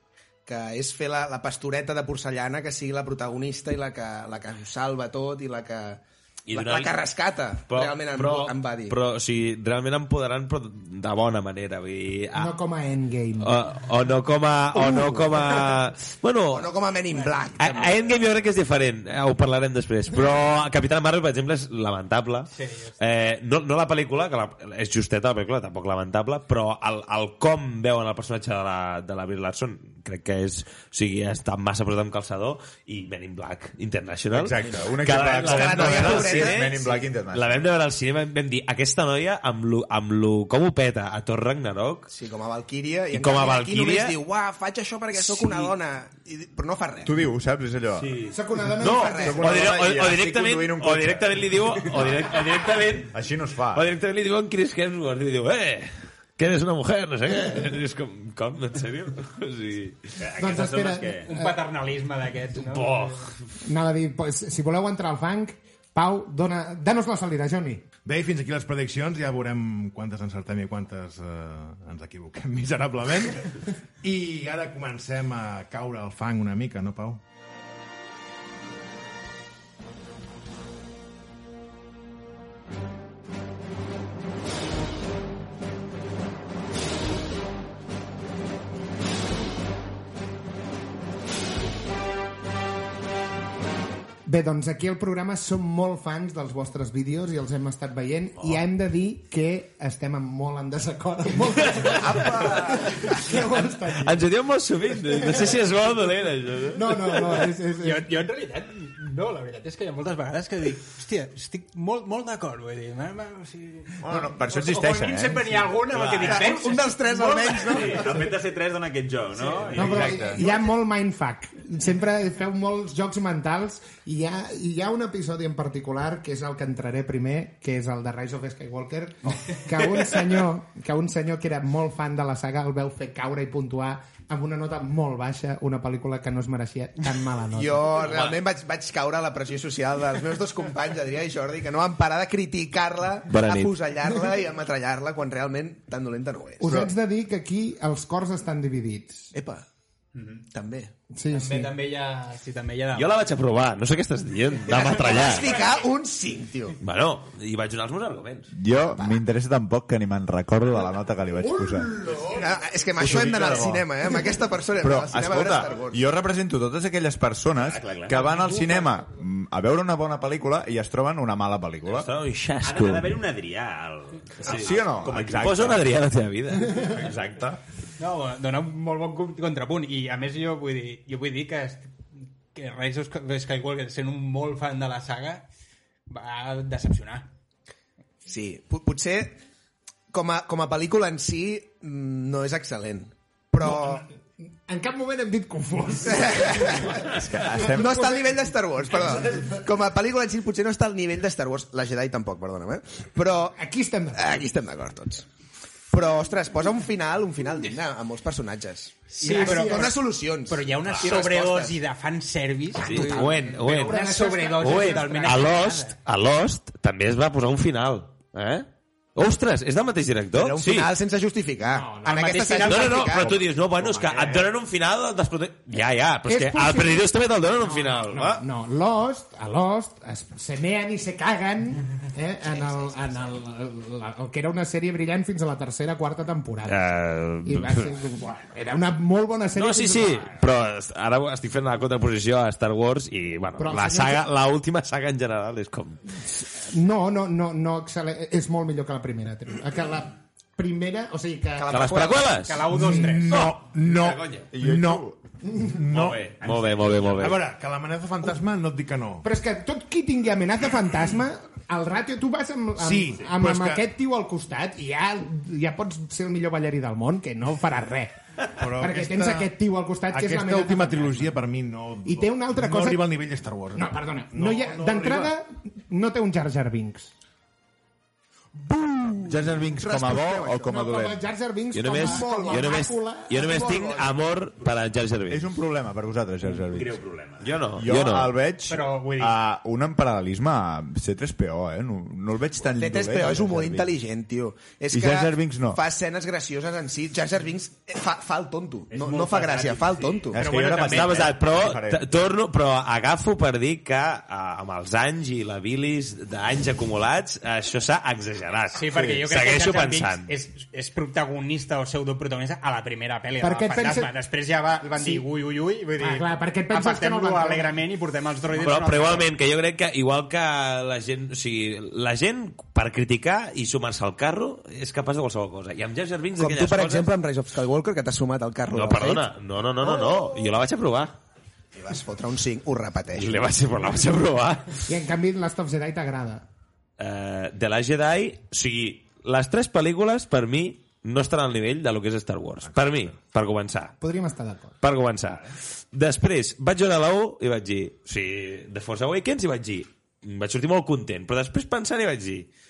que és fer la, la pastoreta de porcellana que sigui la protagonista i la que, la que ho salva tot i la que, I la, la donar-li- que rescata realment em, em va dir Però, o sigui, realment empoderant, però de bona manera, vull dir... A, No com a Endgame. o, o no com a... O no com a... Bueno, o no com a Men in Black a, a Endgame jo crec que és diferent, eh, ho parlarem després, però Capitana Marvel, per exemple, és lamentable. Sí, jo sé. eh, no, no la pel·lícula, que la, és justeta la pel·lícula, tampoc lamentable, però el, el com veuen el personatge de la, de la Brie Larson crec que és... O sigui, està massa posat amb calçador i Men in Black International. Exacte, un Que exemple. la, la, que la la, noia la, pobreta- la, Men in Black Internet. la vam de veure al cinema i vam dir aquesta noia amb lo, amb lo, com ho peta a Thor Ragnarok Sí, com a Valkyria. I en com a canvi aquí Valkyria- només diu, uah, faig això perquè sóc Sí. una dona, i, però no fa res. Tu dius, saps? És allò. Sí. Sóc una dona no, no o, fa res. una dire, dona i o, o, estic conduint directament, un o cotxe. directament li diu o, direct, o directament Així no es fa. o directament li diu en Chris Hemsworth i li diu, eh, que eres una mujer no sé què, i és com, com, en sèrio o sigui, Doncs Aquestes espera, dones que... Un paternalisme d'aquests, no? boh, Anava a dir, pues, si voleu entrar al fang, Pau, dona... danos la salida, Johnny. Bé, i fins aquí les prediccions. Ja veurem quantes encertem i quantes eh, ens equivoquem miserablement. I ara comencem a caure al fang una mica, no, Pau? Bé, doncs aquí al programa som molt fans dels vostres vídeos i els hem estat veient oh. i hem de dir que estem en molt en desacord amb moltes coses que heu estat dient. ens ho diuen molt sovint eh? no sé si és bo o dolent això, eh?" no? No, no, no, és, és, Jo, és... jo en realitat no, la veritat és que hi ha moltes vegades que dic hòstia, estic molt, molt d'acord vull dir, ma, ma, o sigui... Bueno, no, per això o, com a existeixen, mínim eh? sempre n'hi ha algun amb el que dic Un, penses un dels tres almenys, no? Sí, el fet de ser tres dona aquest joc, no? I No, però Exacte. hi ha molt mindfuck. Sempre feu molts jocs mentals i hi ha, i hi ha un episodi en particular que és el que entraré primer, que és el de Rise of Skywalker, que un senyor que un senyor que era molt fan de la saga el veu fer caure i puntuar amb una nota molt baixa una pel·lícula que no es mereixia tan mala nota. Jo realment vaig, vaig caure a la pressió social dels meus dos companys, Adrià i Jordi, que no van parar de criticar-la, Bona nit. afusellar-la i ametrallar-la quan realment tan dolenta no és. Us haig de dir que aquí els cors estan dividits. Epa, també. Sí, també, sí. també hi ha, sí, també hi ha jo la vaig aprovar, no sé què estàs dient de matrallar Vas ficar un 5, tio. bueno, i vaig donar els meus arguments Jo m'interessa tampoc que ni me'n recordo de la nota que li vaig posar. No, Ah, és que amb això hem d'anar al cinema, eh? Amb aquesta persona hem Però, d'anar al cinema a veure Star escolta, Wars. Ah, jo represento totes aquelles persones clar, clar. que van al cinema mm, a veure una bona pel·lícula i es troben una mala pel·lícula. Estava un Ha xasco. de- ha d'haver un Adrià. Al... Sí, sí o no? Com a Exacte. Posa un Adrià a la teva vida. Exacte. No, dona un molt bon con- contrapunt i a més jo vull dir, jo vull dir que, est- que Rise of Sky- Skywalker sent un molt fan de la saga va decepcionar Sí, po- potser com a, com a pel·lícula en si mm, no és excel·lent, però... No, En cap moment hem dit confós. Estem... No està al nivell de Star Wars, perdó. Com a pel·lícula en si potser no està al nivell de Star Wars. La Jedi tampoc, perdona'm, eh? Però Aquí estem d'acord. aquí estem d'acord tots. Però, ostres, posa un final, un final digne a molts personatges. Sí, però, Dona solucions. però hi ha una I sobredosi respostes. de fanservice. Sí, Owen, Owen. Una sobredosi Owen, totalment a Lost, a Lost també es va posar un final, eh? Ostres, és del mateix director? Era un final Ah, sense justificar. No, no, en el aquesta mateix s'ha No, final no, no, justificat. però tu dius, no, bueno, és que et donen un final del desprotec... Ja, ja, però És és que al possible. Perdidos també te'l donen un final, No, va? Ah. no, Lost, a Lost, es, se mean i se caguen eh, en, el, en el, el, el, que era una sèrie brillant fins a la tercera, quarta temporada. I va ser, bueno, era una molt bona sèrie. Eh, No, sí, fins a sí, la- però ara estic fent una contraposició a Star Wars i, bueno, Però el la senyor- saga, la última saga en general és com... No, no, no, no excel·le... és molt millor que la primera. trio. Que la primera, o sigui, que... Que les preqüeles? Que la 1, 2, 3. No, no, no. Molt bé, molt bé, molt bé, molt A bé. veure, que l'amenaça fantasma no et dic que no. Però és que tot qui tingui amenaça fantasma, el ràtio, tu vas amb, amb, Sí, amb, però amb, és que- aquest tio al costat i ja, ja pots ser el millor ballarí del món, que no faràs res. Però perquè aquesta, tens aquest tio al costat que és Aquesta la meva... última trilogia per mi no... I té una altra no cosa- No arriba al nivell de Star Wars. eh? No, perdona. No, no hi ha... no D'entrada, no té un Jar Jar Binks. Jar Jar Binks com a bo o com a no, com a dolent? Jar Jar Binks, Jo només, com a molt jo només, jo només tinc amor per a Jar Jar És Binks. un problema per vosaltres, Jar Jar Binks. Greu problema. Jo no, Jo, jo no. el veig Però, vull dir- a un paral·lelisme a C3PO, eh? No, no el veig tan dolent. T3PO és el un molt Jar Binks. intel·ligent, tio. És I Jar Jar Binks no. fa escenes gracioses en si. Jar Jar Binks eh, fa, fa el tonto. No, no fa gràcia, fa el tonto. És que Però jo bueno, era també, bastant- basat, però Diferent. t- torno, però agafo per dir que eh, amb els anys i la bilis d'anys acumulats, això s'ha exagerat. Sí, perquè jo crec Segueixo que Jar Jar pensant. Binks és, és protagonista o pseudoprotagonista a la primera pel·li de Perquè la et Fantasma. penses- Després ja va, van dir Sí. ui, ui, ui, vull dir... Ah, clar, perquè et penses que no el apartem-lo van treure. alegrement i portem els droides... Però, al però igualment, que jo crec que igual que la gent... O sigui, la gent, per criticar i sumar-se al carro, és capaç de qualsevol cosa. I amb Jar Jar Binks Com tu, d'aquelles per coses... exemple, amb Rise of Skywalker, que t'has sumat al carro No, del perdona. No, no, no, no, no. Jo la vaig aprovar. hate. I vas fotre un 5, ho repeteixo. La vaig, però la vaig aprovar. I en canvi, Last of Jedi t'agrada. Eh, de la Jedi, o sigui, les tres pel·lícules, per mi, no estan al nivell de lo que és Star Wars. Per mi, per començar. Podríem estar d'acord. per començar. Després vaig veure la 1 i vaig dir, o sigui, The Force Awakens i vaig dir, "Mm, vaig sortir molt content, però després pensant i vaig dir,